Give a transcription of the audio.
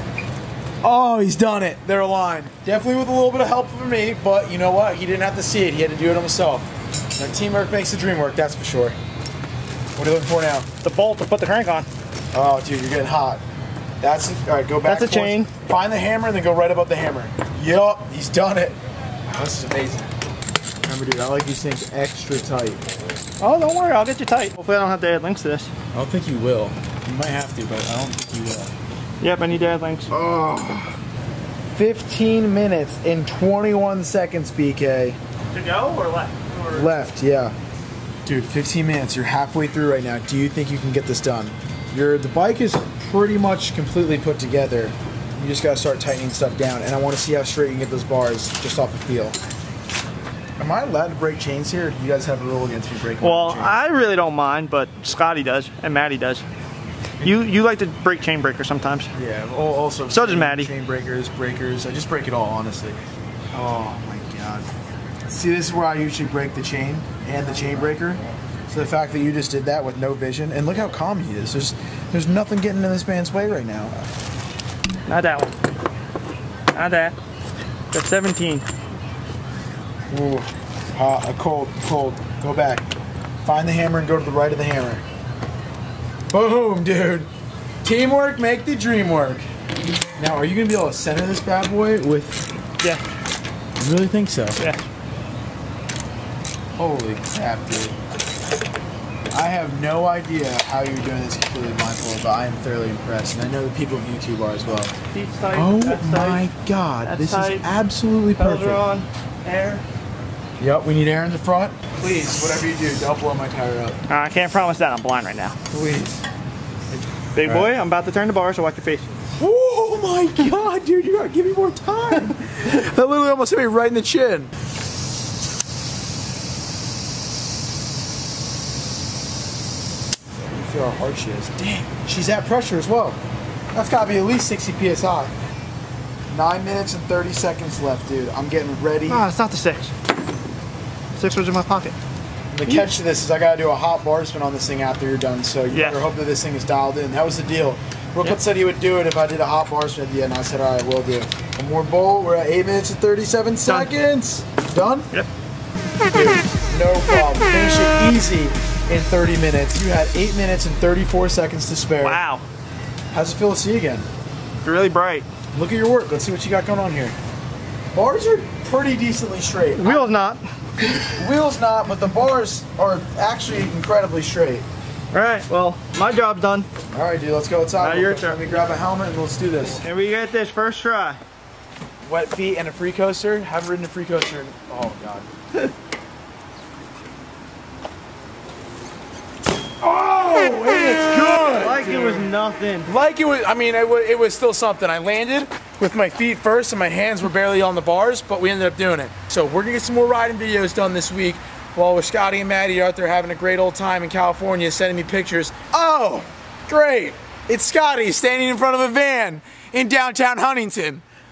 Oh, he's done it. They're aligned. Definitely with a little bit of help from me, but you know what? He didn't have to see it. He had to do it himself. Now, teamwork makes the dream work, that's for sure. What are you looking for now? The bolt to put the crank on. Oh, dude, you're getting hot. That's all right. Go back. That's a towards- chain. Find the hammer and then go right above the hammer. Yup, he's done it. Wow, this is amazing. Remember, dude, I like these things extra tight. Oh, don't worry, I'll get you tight. Hopefully I don't have to add links to this. I don't think you will. You might have to, but I don't think you will. Yep, I need to add links. Oh. 15 minutes and 21 seconds, BK. To go or left? Or... Left, yeah. Dude, 15 minutes. You're halfway through right now. Do you think you can get this done? Your the bike is pretty much completely put together. You just gotta start tightening stuff down, and I want to see how straight you can get those bars just off the feel. Am I allowed to break chains here? You guys have a rule against me breaking. Well, chains. I really don't mind, but Scotty does, and Maddie does. You you like to break chain breakers sometimes. yeah. Also, So does chain- Maddie. Chain breakers, breakers. I just break it all, honestly. Oh my god. See, this is where I usually break the chain and the chain breaker. So the fact that you just did that with no vision, and look how calm he is. There's, there's nothing getting in this man's way right now. Not that one. Not that. That's 17. Ooh, hot, uh, cold, cold. Go back. Find the hammer and go to the right of the hammer. Boom, dude. Teamwork make the dream work. Now, are you gonna be able to center this bad boy with? Yeah, I really think so? yeah. Holy crap, dude. I have no idea how you're doing this completely blindfolded, but I am thoroughly impressed, and I know the people of YouTube are as well. Seat's tight. Oh my tight. god, this tight. is absolutely Pedals perfect. are on. Air. Yep, we need air in the front. Please, whatever you do, don't blow my tire up. Uh, I can't promise that. I'm blind right now. Please. Big All boy, right. I'm about to turn the bar, so watch your face. Oh my god, dude, you gotta give me more time. that literally almost hit me right in the chin. You feel how hard she is. Damn, she's at pressure as well. That's gotta be at least 60 psi. Nine minutes and 30 seconds left, dude. I'm getting ready. Ah, it's not the six. Six was in my pocket. The catch to this is I gotta do a hot bar spin on this thing after you're done, so you Yeah. better hope that this thing is dialed in. That was the deal. Brooklyn Yeah. said he would do it if I did a hot bar spin at the end. I said, all right, we'll do. One more bowl. We're at 8 minutes and 37 seconds. Done? Yep. No problem. Finish it easy in 30 minutes. You had 8 minutes and 34 seconds to spare. Wow. How's it feel to see again? Really bright. Look at your work. Let's see what you got going on here. Bars are pretty decently straight. Wheels not. Wheels not, but the bars are actually incredibly straight. All right, well, my job's done. All right, dude, let's go outside. Now real your quick. turn. Let me grab a helmet and let's do this. And we get this first try. Wet feet and a free coaster. Haven't ridden a free coaster. In, oh god. oh, and it's Like it was nothing. Like it was, I mean, it was, it was still something. I landed with my feet first and my hands were barely on the bars, but we ended up doing it. So we're gonna get some more riding videos done this week while with Scotty and Maddie out there having a great old time in California, sending me pictures. Oh, great. It's Scotty standing in front of a van in downtown Huntington.